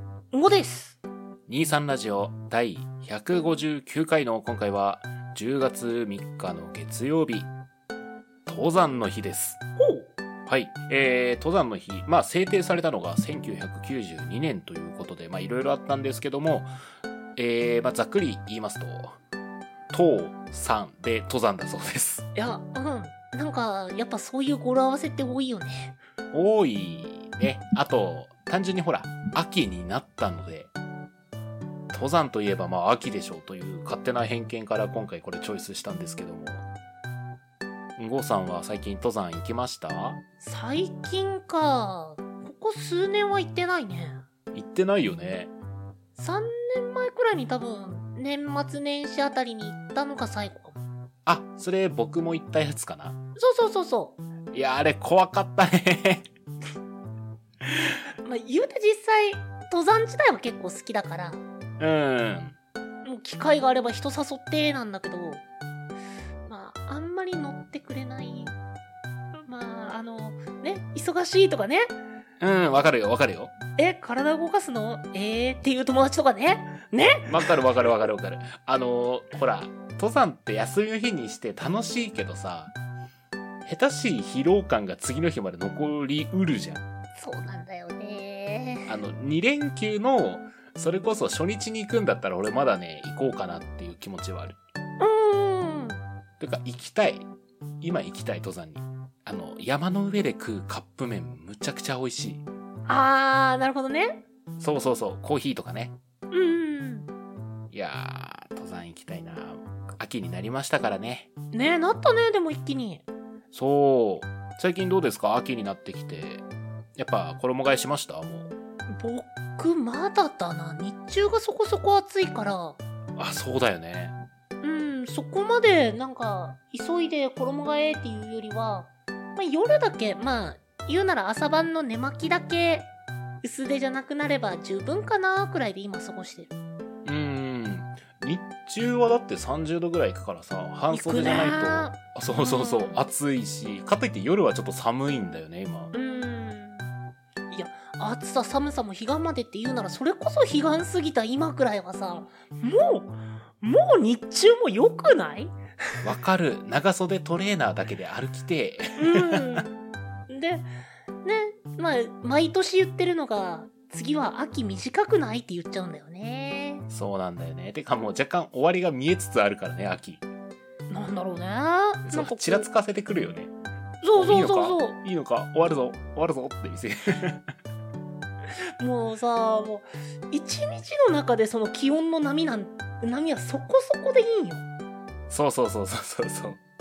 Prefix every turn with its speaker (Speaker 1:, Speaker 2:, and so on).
Speaker 1: もです。
Speaker 2: 23ラジオ第159回の今回は10月3日の月曜日登山の日です
Speaker 1: ほう。
Speaker 2: はい、えー、登山の日、まあ、制定されたのが1992年ということで、まあ、いろいろあったんですけども、えーまあ、ざっくり言いますと、登山で登山だそうです。
Speaker 1: いや、うん。なんか、やっぱそういう語呂合わせって多いよね。
Speaker 2: 多いね。あと、単純にほら、秋になったので、登山といえばまあ秋でしょうという勝手な偏見から今回これチョイスしたんですけども、ゴーさんは最近登山行きました
Speaker 1: 最近か。ここ数年は行ってないね。
Speaker 2: 行ってないよね。
Speaker 1: 3年前くらいに多分、年末年始あたりに行ったのが最後かも。
Speaker 2: あ、それ僕も行ったやつかな。
Speaker 1: そうそうそうそ
Speaker 2: いや、あれ怖かったね。
Speaker 1: う。まあ、言うて実際、登山自体は結構好きだから、
Speaker 2: うん。
Speaker 1: もう機会があれば人誘ってなんだけど、まあ、あんまり乗ってくれない。まあ、あの、ね、忙しいとかね、
Speaker 2: うん、わかるよ、わかるよ。
Speaker 1: え、体動かすのえー、っていう友達とかね。
Speaker 2: わかるわかるわかるわかる。あのーほら、登山って休みの日にして楽しいけどさ、下手しい疲労感が次の日まで残りうるじゃん。
Speaker 1: そうなんだよね。
Speaker 2: あの、2連休の、それこそ初日に行くんだったら俺まだね、行こうかなっていう気持ちはある。
Speaker 1: うーん。
Speaker 2: てか、行きたい。今行きたい、登山に。あの、山の上で食うカップ麺、むちゃくちゃ美味しい。
Speaker 1: あー、なるほどね。
Speaker 2: そうそうそう、コーヒーとかね。
Speaker 1: うん。
Speaker 2: いやー、登山行きたいな。秋になりましたからね。
Speaker 1: ねえ、なったね、でも一気に。
Speaker 2: そう。最近どうですか秋になってきて。やっぱ衣替えしましたもう。
Speaker 1: 僕、まだだな。日中がそこそこ暑いから、
Speaker 2: あ、そうだよね。
Speaker 1: うん、そこまで、なんか、急いで衣替えっていうよりは、まあ、夜だけ、まあ、言うなら朝晩の寝巻きだけ、薄手じゃなくなれば十分かな、くらいで今過ごしてる。
Speaker 2: うーん。日中はだって30度ぐらいいくからさ、半袖じゃない
Speaker 1: 行く
Speaker 2: と。
Speaker 1: な
Speaker 2: あそうそうそう、
Speaker 1: うん
Speaker 2: 暑いし、かといって夜はちょっと寒いんだよね、今
Speaker 1: う。ーんいや暑さ寒さも彼岸までって言うならそれこそ彼岸過ぎた今くらいはさもうもう日中も良くない
Speaker 2: わかる。長袖トレーナーだけで歩きて。
Speaker 1: うんでねまあ毎年言ってるのが次は秋短くないって言っちゃうんだよね
Speaker 2: そうなんだよね。てかもう若干終わりが見えつつあるからね、秋。
Speaker 1: なんだろうねなん
Speaker 2: そう
Speaker 1: かこう
Speaker 2: ちらつかせてくるよね。
Speaker 1: そ
Speaker 2: い
Speaker 1: う
Speaker 2: い
Speaker 1: そう
Speaker 2: の
Speaker 1: そ
Speaker 2: か
Speaker 1: うそう
Speaker 2: いいのか終わるぞ終わるぞって見せる。
Speaker 1: もうさもう一日の中でその気温の波なん波はそこそこでいいんよ
Speaker 2: そうそうそうそうそうそう。